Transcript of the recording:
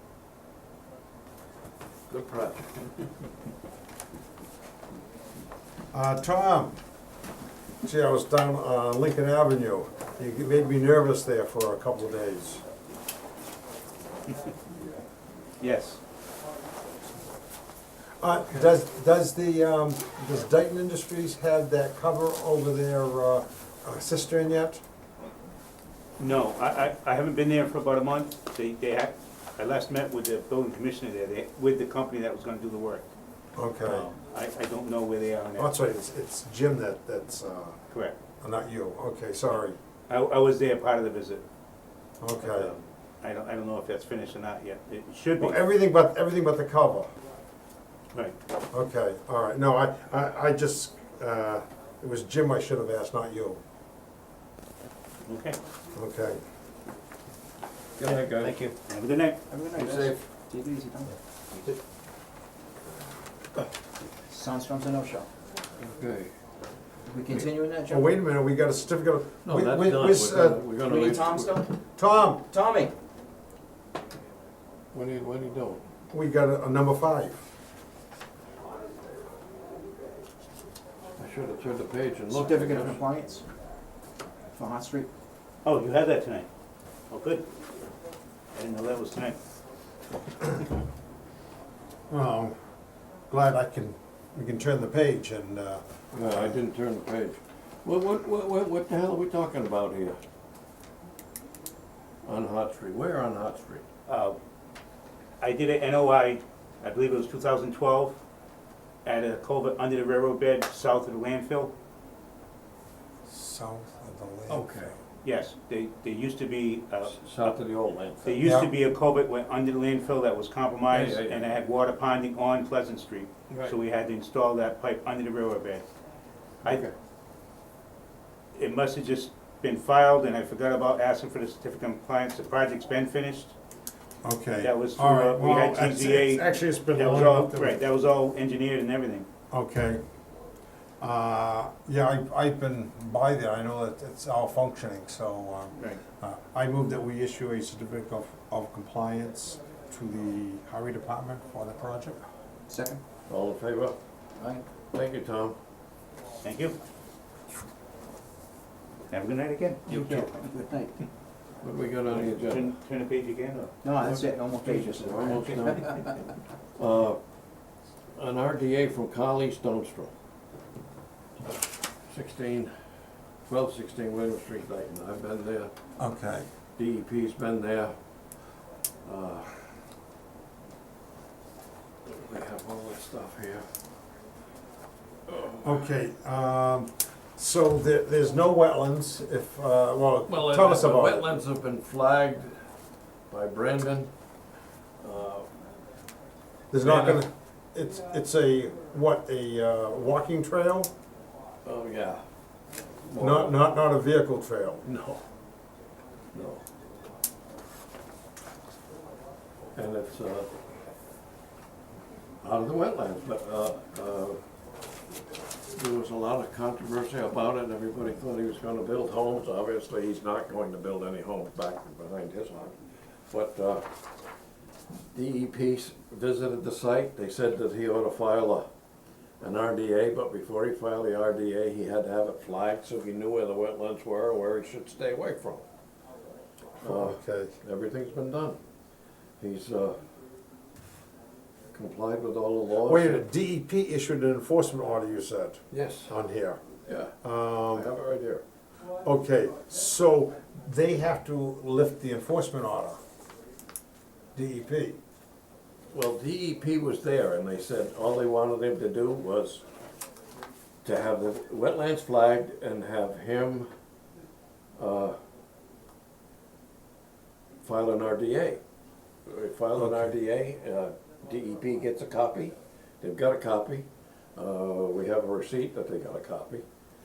Good project. Uh, Tom, see, I was down uh, Lincoln Avenue. You made me nervous there for a couple of days. Yes. Uh, does, does the, um, does Dayton Industries have that cover over their, uh, uh, cistern yet? No, I, I, I haven't been there for about a month. They, they, ha- I last met with the building commissioner there, they, with the company that was gonna do the work. Okay. Um, I, I don't know where they are Oh, now. That's right, it's, it's Jim that, that's, uh, Correct. not you. Okay, sorry. I, I was there part of the visit. Okay. Um, I don't, I don't know if that's finished or not yet. It should be, Well, everything but, everything but the cover. right. Okay, all right. No, I, I, I just, uh, it was Jim I should have asked, not you. Okay. Okay. Good night, guys. Thank you. Have a good night. Have a good Be night, guys. safe. Take it easy, Tom. Sandstorm's a no-show. Okay. We continuing that, Well, Joe? Oh, wait a minute, we got a certificate of. No, we- that's we- done. we s- We're uh, gonna- Oh, We're gonna We need leave. Tom still? Tom, Tommy, When do you, when do you do it? we got a, a number five. I should have turned the page and looked. certificate of compliance for Hot Street. Oh, you had that tonight? Oh, good. I didn't know that was tonight. Well, glad I can, we can turn the page and, uh, No, I didn't turn the page. What, what, what, what, what the hell are we talking about here? On Hot Street, where on Hot Street? Uh, I did an NOI, I believe it was 2012, at a culvert under the railroad bed south of the landfill. south of the landfill. Okay. Yes, they, there used to be, uh, S- South of the old landfill. there used to Yeah. be a culvert went under the landfill that was compromised, Yeah, yeah, yeah. and it had water ponding on Pleasant Street. Right. So we had to install that pipe under the railroad bed. I, Okay. it must have just been filed, and I forgot about asking for the certificate of compliance. The project's been finished. Okay. That was All through, uh, right, we had well, it's- TZA. it's- Actually, it's been That was long all, enough. that we- right, that was all engineered and everything. Okay. Uh, yeah, I, I've been by there, I know that it's all functioning, so, um, Right. Uh, I move that we issue a certificate of, of compliance to the highway department for the project. Second. All in favor? Aye. Thank you, Tom. Thank you. Have a good night again. You too. Good night. What do we got on the agenda? Turn, turn the page again, or? No, that's it, no more pages. We're Almost done. Uh, An RDA from E. Carly Stonestrom. Sixteen, twelve sixteen William Street, Dayton. I've been there. Okay. DEP's been there. Uh, We have all that stuff here. Okay, um, so there, there's no wetlands if, uh, well, tell us about it. Well, the wetlands have been flagged by Brendan. Uh, There's not gonna, it's, it's a, what, a, uh, walking trail? Oh, yeah. Not, not, not a vehicle trail. No. No. And it's, uh, out of the wetlands, but, uh, uh, there was a lot of controversy about it, and everybody thought he was gonna build homes, obviously, he's not going to build any homes back behind his house. But, uh, DEP s- visited the site, they said that he ought to file a, an RDA, but before he filed the RDA, he had to have it flagged so he knew where the wetlands were and where he should stay away from. Uh, Okay, Everything's been done. He's uh, complied with all the laws. wait, a minute, DEP issued an enforcement order, you said, Yes, on here. yeah, I Um, have it right here. Okay, so they have to lift the enforcement order, E DEP. Well, DEP was there and they said all they wanted him to do was to have the wetlands flagged and have him uh, file an RDA. Uh, File an RDA, uh, DEP gets a copy, they've got a copy. Uh, We have a receipt that they got a copy.